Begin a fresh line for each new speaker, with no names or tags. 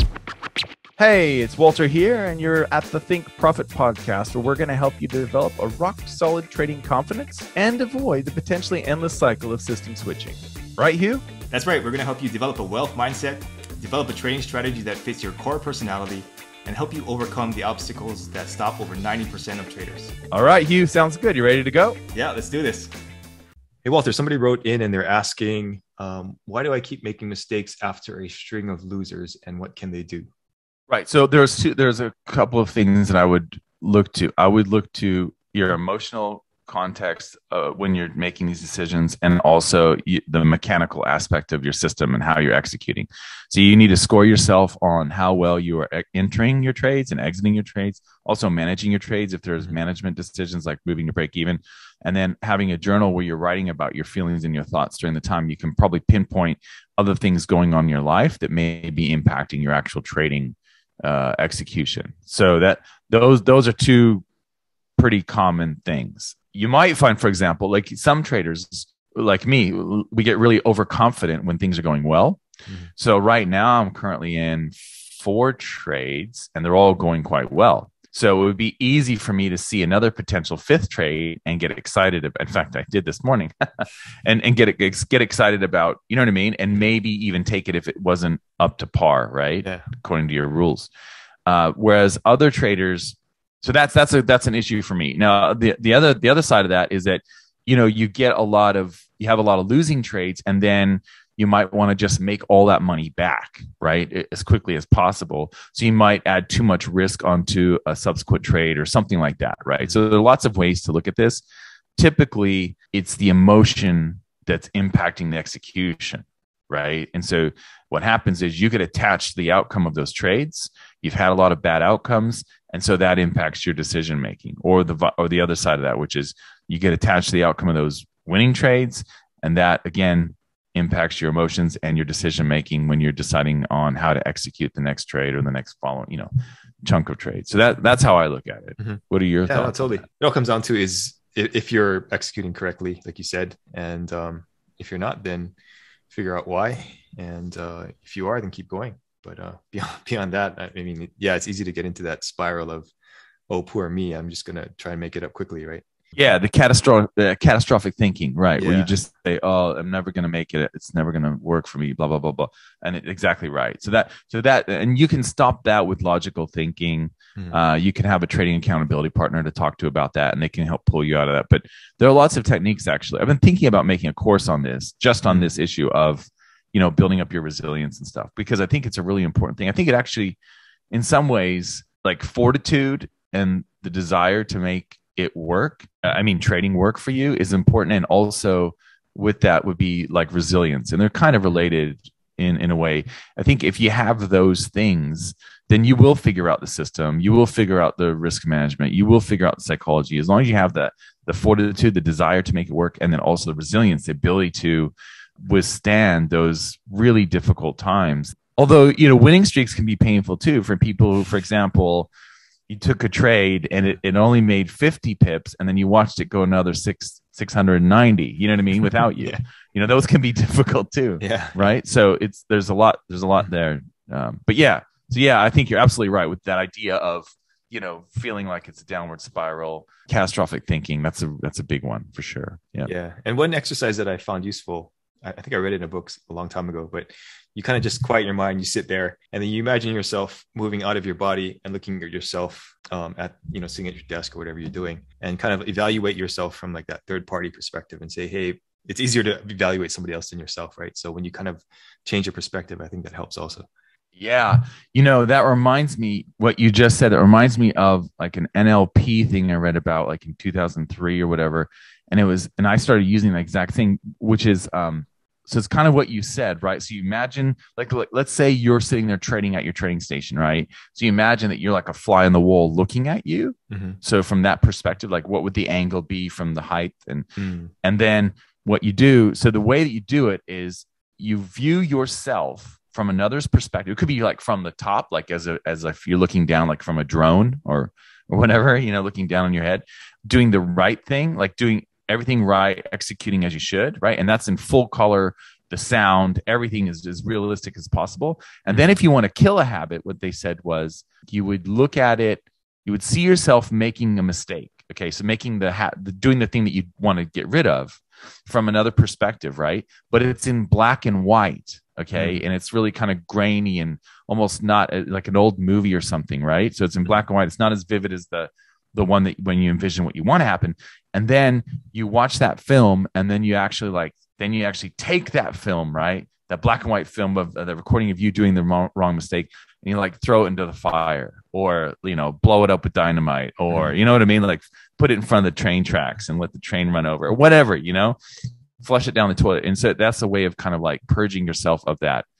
Hey, it's Walter here, and you're at the Think Profit podcast, where we're going to help you develop a rock solid trading confidence and avoid the potentially endless cycle of system switching. Right, Hugh?
That's right. We're going to help you develop a wealth mindset, develop a trading strategy that fits your core personality, and help you overcome the obstacles that stop over 90% of traders.
All right, Hugh, sounds good. You ready to go?
Yeah, let's do this. Hey, Walter, somebody wrote in and they're asking, um, why do I keep making mistakes after a string of losers and what can they do?
Right. So there's two, there's a couple of things that I would look to. I would look to your emotional context uh, when you're making these decisions and also the mechanical aspect of your system and how you're executing. So you need to score yourself on how well you are entering your trades and exiting your trades, also managing your trades if there's mm-hmm. management decisions like moving to break even, and then having a journal where you're writing about your feelings and your thoughts during the time. You can probably pinpoint other things going on in your life that may be impacting your actual trading uh, execution. So that those those are two pretty common things you might find, for example, like some traders like me, we get really overconfident when things are going well. Mm-hmm. So right now I'm currently in four trades and they're all going quite well. So it would be easy for me to see another potential fifth trade and get excited. About, in fact, I did this morning, and and get get excited about you know what I mean, and maybe even take it if it wasn't up to par, right? Yeah. According to your rules. Uh, whereas other traders so that's that's a that's an issue for me. Now the the other the other side of that is that you know you get a lot of you have a lot of losing trades and then you might want to just make all that money back right as quickly as possible. So you might add too much risk onto a subsequent trade or something like that right? So there are lots of ways to look at this. Typically it's the emotion that's impacting the execution right? And so what happens is you get attached to the outcome of those trades. You've had a lot of bad outcomes and so that impacts your decision making or the or the other side of that which is you get attached to the outcome of those winning trades and that again impacts your emotions and your decision making when you're deciding on how to execute the next trade or the next following you know chunk of trade so that that's how i look at it. Mm-hmm. what are your yeah, thoughts
no, totally. it all comes down to is if you're executing correctly like you said and um, if you're not then figure out why and uh, if you are then keep going but uh, beyond beyond that, I mean, yeah, it's easy to get into that spiral of, oh, poor me. I'm just gonna try and make it up quickly, right?
Yeah, the catastrophic uh, catastrophic thinking, right? Yeah. Where you just say, "Oh, I'm never going to make it. It's never going to work for me." Blah blah blah blah, and it, exactly right. So that so that and you can stop that with logical thinking. Mm-hmm. Uh, you can have a trading accountability partner to talk to about that, and they can help pull you out of that. But there are lots of techniques. Actually, I've been thinking about making a course on this, just on mm-hmm. this issue of you know building up your resilience and stuff because i think it's a really important thing i think it actually in some ways like fortitude and the desire to make it work i mean trading work for you is important. And also with that would be like resilience. And they're kind of related in in a way. I think if you have those things then you will figure out the system. You will figure out the risk management. You will figure out the psychology. As long as you have the the fortitude the desire to make it work and then also the resilience the ability to withstand those really difficult times. Although, you know, winning streaks can be painful too for people who, for example, you took a trade and it, it only made 50 pips and then you watched it go another six 690 you know what i mean without you. Yeah. you know those can be difficult too
yeah.
right? So it's there's a lot there's a lot there. Um, but yeah so yeah i think you're absolutely right with that idea of you know feeling like it's a downward spiral catastrophic thinking. That's a that's a big one for sure. Yeah.
Yeah. And one exercise that i found useful I think I read it in a book a long time ago, but you kind of just quiet your mind, you sit there, and then you imagine yourself moving out of your body and looking at yourself um, at, you know, sitting at your desk or whatever you're doing, and kind of evaluate yourself from like that third party perspective and say, hey, it's easier to evaluate somebody else than yourself, right? So when you kind of change your perspective, I think that helps also.
Yeah. You know, that reminds me what you just said. It reminds me of like an NLP thing I read about like in 2003 or whatever. And it was, and I started using the exact thing, which is um, so it's kind of what you said right? So you imagine like, like let's say you're sitting there trading at your trading station right? So you imagine that you're like a fly on the wall looking at you. Mm-hmm. so from that perspective like what would the angle be from the height? And mm. and then what you do so the way that you do it is you view yourself from another's perspective. It could be like from the top like as a as if you're looking down like from a drone or or whatever you know looking down on your head doing the right thing like doing everything right, executing as you should, right? And that's in full color, the sound, everything is as realistic as possible. And then if you want to kill a habit, what they said was you would look at it, you would see yourself making a mistake. Okay, so making the, ha- the doing the thing that you want to get rid of from another perspective, right? But it's in black and white, okay, mm. and it's really kind of grainy and almost not uh, like an old movie or something, right? So it's in black and white. It's not as vivid as the the one that when you envision what you want to happen, and then you watch that film, and then you actually like then you actually take that film, right? That black and white film of uh, the recording of you doing the wrong, wrong, mistake, and you like throw it into the fire, or you know, blow it up with dynamite, or mm-hmm. you know what I mean, like put it in front of the train tracks and let the train run over, or whatever, you know, flush it down the toilet. And so that's a way of kind of like purging yourself of that.